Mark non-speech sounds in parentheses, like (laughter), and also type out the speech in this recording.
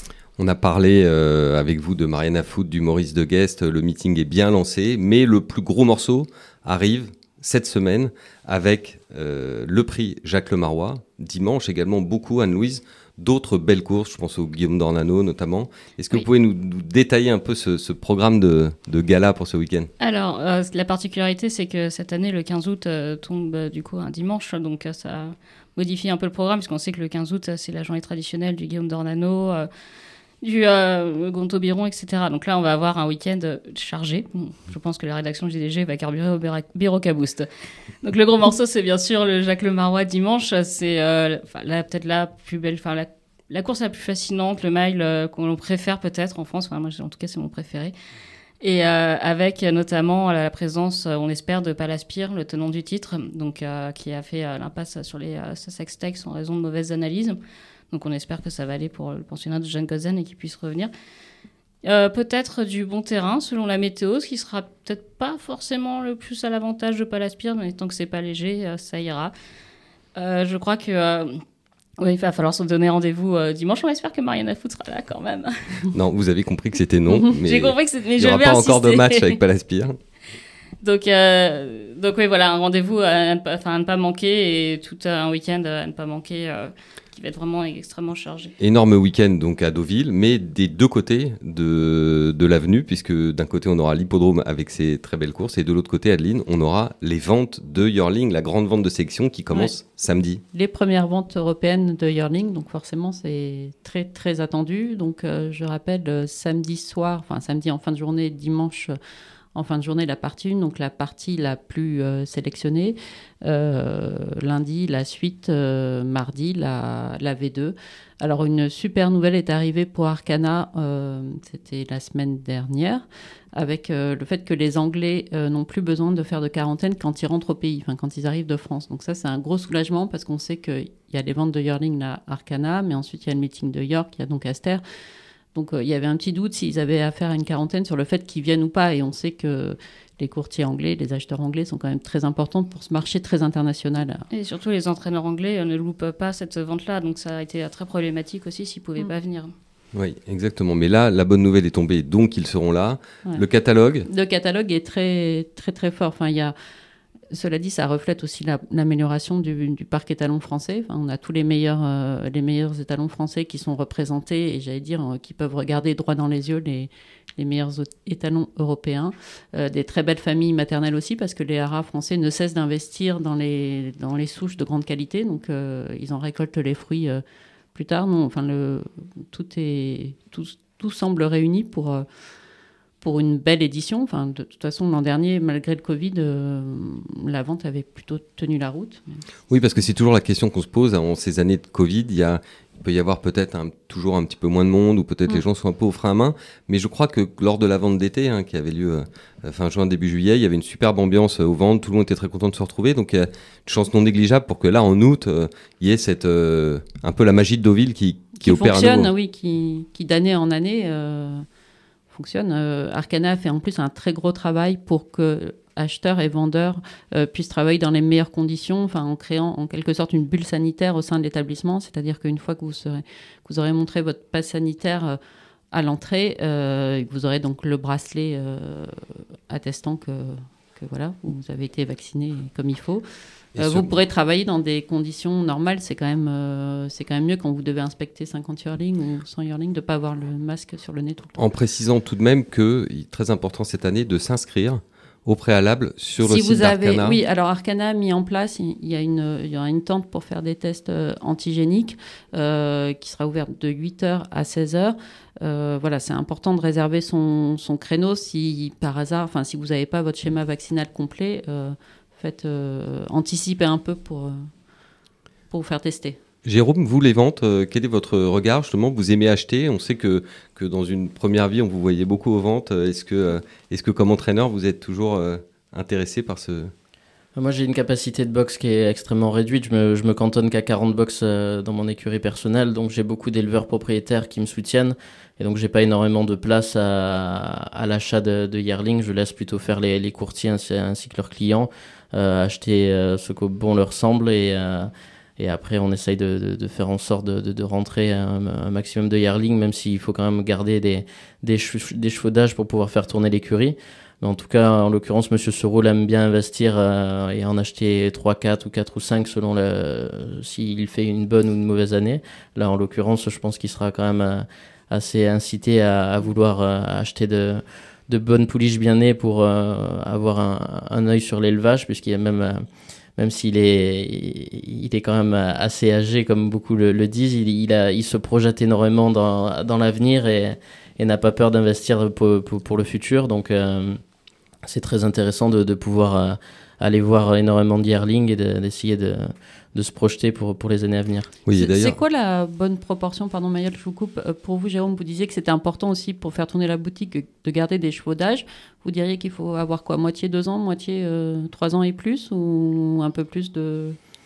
On a parlé avec vous de Mariana Foot, du Maurice de Guest, le meeting est bien lancé, mais le plus gros morceau arrive cette semaine avec le prix Jacques Lemarois, dimanche également beaucoup Anne-Louise d'autres belles courses, je pense au Guillaume d'Ornano notamment. Est-ce que vous pouvez nous, détailler un peu ce, programme de, gala pour ce week-end? Alors, euh, la particularité, c'est que cette année, le 15 août euh, tombe euh, du coup un dimanche, donc ça modifie un peu le programme, puisqu'on sait que le 15 août, c'est la journée traditionnelle du Guillaume d'Ornano du euh, Gonto Biron, etc. Donc là, on va avoir un week-end chargé. je pense que la rédaction GDG va carburer au bureau Boost. Donc le gros morceau, c'est bien sûr le Jacques Le Marois dimanche. C'est euh, peut-être la plus belle, enfin la, course la plus fascinante, le mile euh, qu'on préfère peut-être en France. En tout cas, c'est mon préféré. Et euh, avec notamment la présence, on espère, de Palaspire, le tenant du titre, donc qui a fait l'impasse sur les Techs en raison de mauvaises analyses. Donc on espère que ça va aller pour le pensionnat de Jeanne Gozen et qu'il puisse revenir. Euh, peut-être du bon terrain selon la météo, ce qui sera peut-être pas forcément le plus à l'avantage de Palaspire, mais tant que c'est pas léger, euh, ça ira. Euh, je crois que il va falloir se donner rendez-vous dimanche. On espère que Mariana Foot sera là quand même. non, vous avez compris que c'était non. (laughs) J'ai compris que c'était. Il n'y aura pas encore de match avec Palaspire. Donc, donc oui, voilà, un rendez-vous à, à, ne pas manquer et tout un week-end à ne pas manquer qui va être vraiment extrêmement chargé. Énorme week-end donc à Deauville, mais des deux côtés de, de l'avenue, puisque d'un côté on aura l'hippodrome avec ses très belles courses, et de l'autre côté, Adeline, on aura les ventes de Yearling, la grande vente de sélection qui commence samedi. Les premières ventes européennes de Yearling, donc forcément c'est très très attendu. Donc euh, je rappelle, euh, samedi soir, enfin samedi en fin de journée, dimanche en fin de journée la partie 1, donc la partie la plus euh, sélectionnée. Euh, lundi, la suite, euh, mardi, la, la, V2. Alors une super nouvelle est arrivée pour Arcana, c'était la semaine dernière, avec le fait que les Anglais n'ont plus besoin de faire de quarantaine quand ils rentrent au pays, quand ils arrivent de France. Donc ça c'est un gros soulagement parce qu'on sait qu'il y a les ventes de Yearling à Arcana, mais ensuite il y a le meeting de York, il y a donc Aster. Donc euh, il y avait un petit doute s'ils avaient affaire à une quarantaine sur le fait qu'ils viennent ou pas. Et on sait que les courtiers anglais, les acheteurs anglais sont quand même très importants pour ce marché très international. Et surtout les entraîneurs anglais ne loupent pas cette vente-là. Donc ça a été très problématique aussi s'ils ne pouvaient mm. pas venir. Oui, exactement. Mais là, la bonne nouvelle est tombée, donc ils seront là. Le catalogue Le catalogue est très, très, très fort. Enfin, il y a cela dit, ça reflète aussi l'amélioration du, parc étalon français. on a tous les meilleurs, euh, les meilleurs étalons français qui sont représentés et j'allais dire euh, qui peuvent regarder droit dans les yeux les, meilleurs étalons européens. Euh, des très belles familles maternelles aussi parce que les haras français ne cessent d'investir dans les, dans les souches de grande qualité. Donc ils en récoltent les fruits plus tard. Non, enfin, tout, est, tout, semble réuni pour, pour une belle édition. Enfin, de toute façon, l'an dernier, malgré le Covid, euh, la vente avait plutôt tenu la route. Oui, parce que c'est toujours la question qu'on se pose en ces années de Covid. Il y a il peut y avoir peut-être toujours un petit peu moins de monde ou peut-être les mm. gens sont un peu au frein à main. Mais je crois que lors de la vente d'été, hein, qui avait lieu euh, fin juin, début juillet, il y avait une superbe ambiance euh, aux ventes. Tout le monde était très content de se retrouver. Donc il y a une chance non négligeable pour que là, en août, euh, il y ait cette, un peu la magie de Deauville qui, qui, opère fonctionne, oui, qui, qui d'année en année fonctionne. Arcana fait en plus un très gros travail pour que acheteurs et vendeurs euh, puissent travailler dans les meilleures conditions, en créant en quelque sorte une bulle sanitaire au sein de l'établissement. C'est-à-dire qu'une fois que vous, serez, vous aurez montré votre passe sanitaire euh, à l'entrée, euh, vous aurez donc le bracelet attestant que, que, voilà, vous avez été vacciné comme il faut. Vous pourrez travailler dans des conditions normales. C'est quand même, c'est quand même mieux quand vous devez inspecter 50 yearlings ou 100 yearlings de ne pas avoir le masque sur le nez tout le temps. En précisant tout de même que, très important cette année, de s'inscrire au préalable sur le site vous avez, Oui, alors Arcana a mis en place, il y, a une, il y aura une tente pour faire des tests euh, antigéniques euh, qui sera ouverte de 8h à 16h. Euh, voilà, c'est important de réserver son, son, créneau si par hasard, enfin si vous n'avez pas votre schéma vaccinal complet, faites anticiper un peu pour, pour vous faire tester. Jérôme, vous, les ventes, euh, quel est votre regard Justement, vous aimez acheter. On sait que, que dans une première vie, on vous voyait beaucoup aux ventes. Euh, est-ce que, euh, est-ce que comme entraîneur, vous êtes toujours intéressé par ce... Moi, j'ai une capacité de boxe qui est extrêmement réduite. Je me, je me cantonne qu'à 40 box dans mon écurie personnelle. Donc, j'ai beaucoup d'éleveurs propriétaires qui me soutiennent. Et donc, j'ai pas énormément de place à, à l'achat de, de yearling. Je laisse plutôt faire les, les courtiers ainsi, que leurs clients, acheter ce que bon leur semble et et après, on essaye de, de, faire en sorte de, de rentrer un, maximum de yearling, même s'il faut quand même garder des, des, d'âge pour pouvoir faire tourner l'écurie. Mais en tout cas, en l'occurrence, Monsieur Seroul aime bien investir euh, et en acheter 3, 4 ou 4 ou 5 selon le, s'il fait une bonne ou une mauvaise année. Là, en l'occurrence, je pense qu'il sera quand même euh, assez incité à, à vouloir euh, acheter de, de bonnes pouliches bien nées pour avoir un, un œil sur l'élevage, puisqu'il y a même même s'il est, il est quand même assez âgé, comme beaucoup le, disent, il, se projette énormément dans, dans l'avenir et, n'a pas peur d'investir pour, pour, le futur. Donc, euh, c'est très intéressant de, pouvoir euh, aller voir énormément d'Yearling et d'essayer de, de, se projeter pour, pour les années à venir. Oui, c'est quoi la bonne proportion Pardon, Mayol, je vous coupe. Euh, pour vous, Jérôme, vous disiez que c'était important aussi pour faire tourner la boutique de garder des chevaux d'âge. Vous diriez qu'il faut avoir quoi Moitié deux ans, moitié euh, trois ans et plus Ou un peu plus de,